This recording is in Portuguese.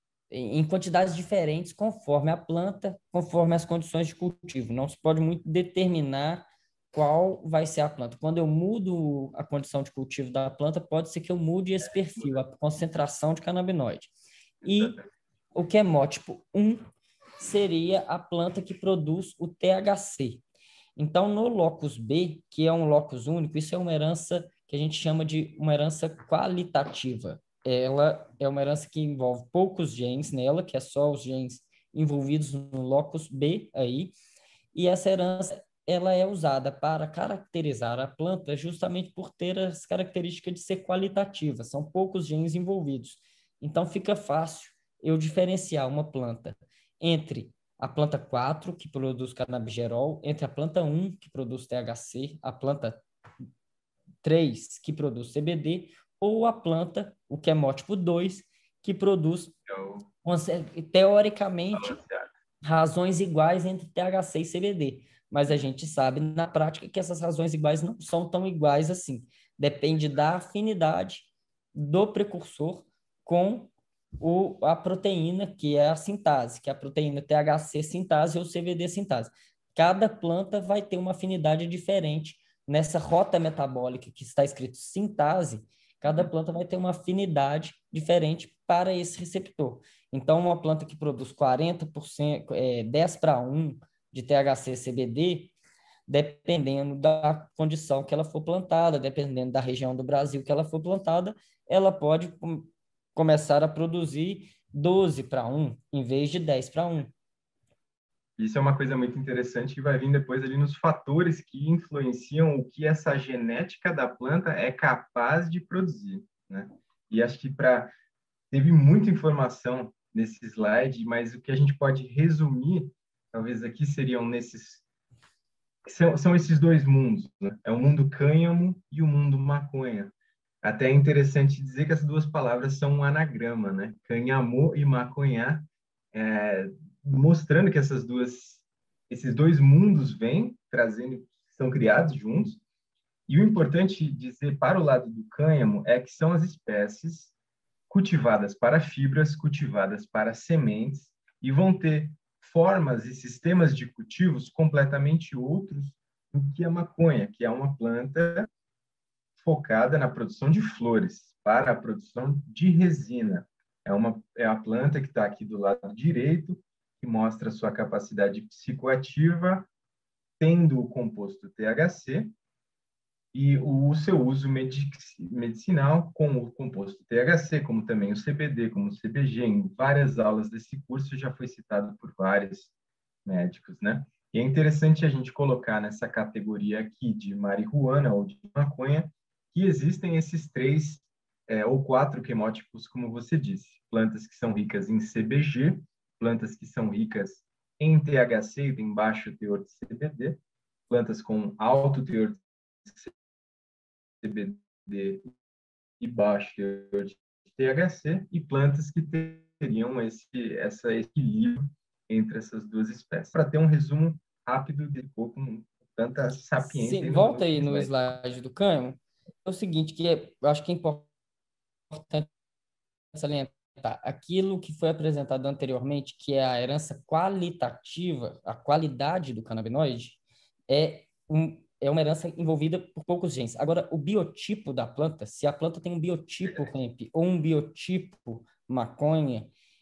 em quantidades diferentes conforme a planta, conforme as condições de cultivo. Não se pode muito determinar qual vai ser a planta. Quando eu mudo a condição de cultivo da planta, pode ser que eu mude esse perfil, a concentração de canabinoide. E o quemótipo 1 seria a planta que produz o THC. Então, no locus B, que é um locus único, isso é uma herança que a gente chama de uma herança qualitativa ela é uma herança que envolve poucos genes nela, que é só os genes envolvidos no locus B aí, e essa herança ela é usada para caracterizar a planta justamente por ter as características de ser qualitativa, são poucos genes envolvidos. Então fica fácil eu diferenciar uma planta entre a planta 4, que produz canabigerol, entre a planta 1, que produz THC, a planta 3, que produz CBD, ou a planta, o quemótipo 2, que produz, teoricamente, razões iguais entre THC e CBD. Mas a gente sabe na prática que essas razões iguais não são tão iguais assim. Depende da afinidade do precursor com o, a proteína, que é a sintase, que é a proteína THC sintase ou CBD sintase. Cada planta vai ter uma afinidade diferente nessa rota metabólica que está escrito sintase, Cada planta vai ter uma afinidade diferente para esse receptor. Então, uma planta que produz 40%, é, 10 para 1 de THC-CBD, dependendo da condição que ela for plantada, dependendo da região do Brasil que ela for plantada, ela pode começar a produzir 12 para 1, em vez de 10 para 1. Isso é uma coisa muito interessante que vai vir depois ali nos fatores que influenciam o que essa genética da planta é capaz de produzir, né? E acho que para teve muita informação nesse slide, mas o que a gente pode resumir, talvez aqui seriam nesses são, são esses dois mundos, né? É o mundo cânhamo e o mundo maconha. Até é interessante dizer que essas duas palavras são um anagrama, né? Cânhamo e maconha é, mostrando que essas duas, esses dois mundos vêm trazendo, são criados juntos. E o importante dizer para o lado do cânhamo é que são as espécies cultivadas para fibras, cultivadas para sementes e vão ter formas e sistemas de cultivos completamente outros do que a maconha, que é uma planta focada na produção de flores para a produção de resina. É uma é a planta que está aqui do lado direito que mostra sua capacidade psicoativa, tendo o composto THC, e o seu uso medicinal com o composto THC, como também o CBD, como o CBG, em várias aulas desse curso já foi citado por vários médicos, né? E é interessante a gente colocar nessa categoria aqui de marihuana ou de maconha que existem esses três é, ou quatro quemótipos, como você disse, plantas que são ricas em CBG, plantas que são ricas em THC e têm baixo teor de CBD, plantas com alto teor de CBD e baixo teor de THC, e plantas que teriam esse essa equilíbrio entre essas duas espécies. Para ter um resumo rápido de com tanta sapiência. Sim, volta aí no slide do cânhamo. O seguinte, que é, eu acho que é importante salientar aquilo que foi apresentado anteriormente, que é a herança qualitativa, a qualidade do canabinoide, é, um, é uma herança envolvida por poucos genes. Agora, o biotipo da planta, se a planta tem um biotipo hemp ou um biotipo maconha,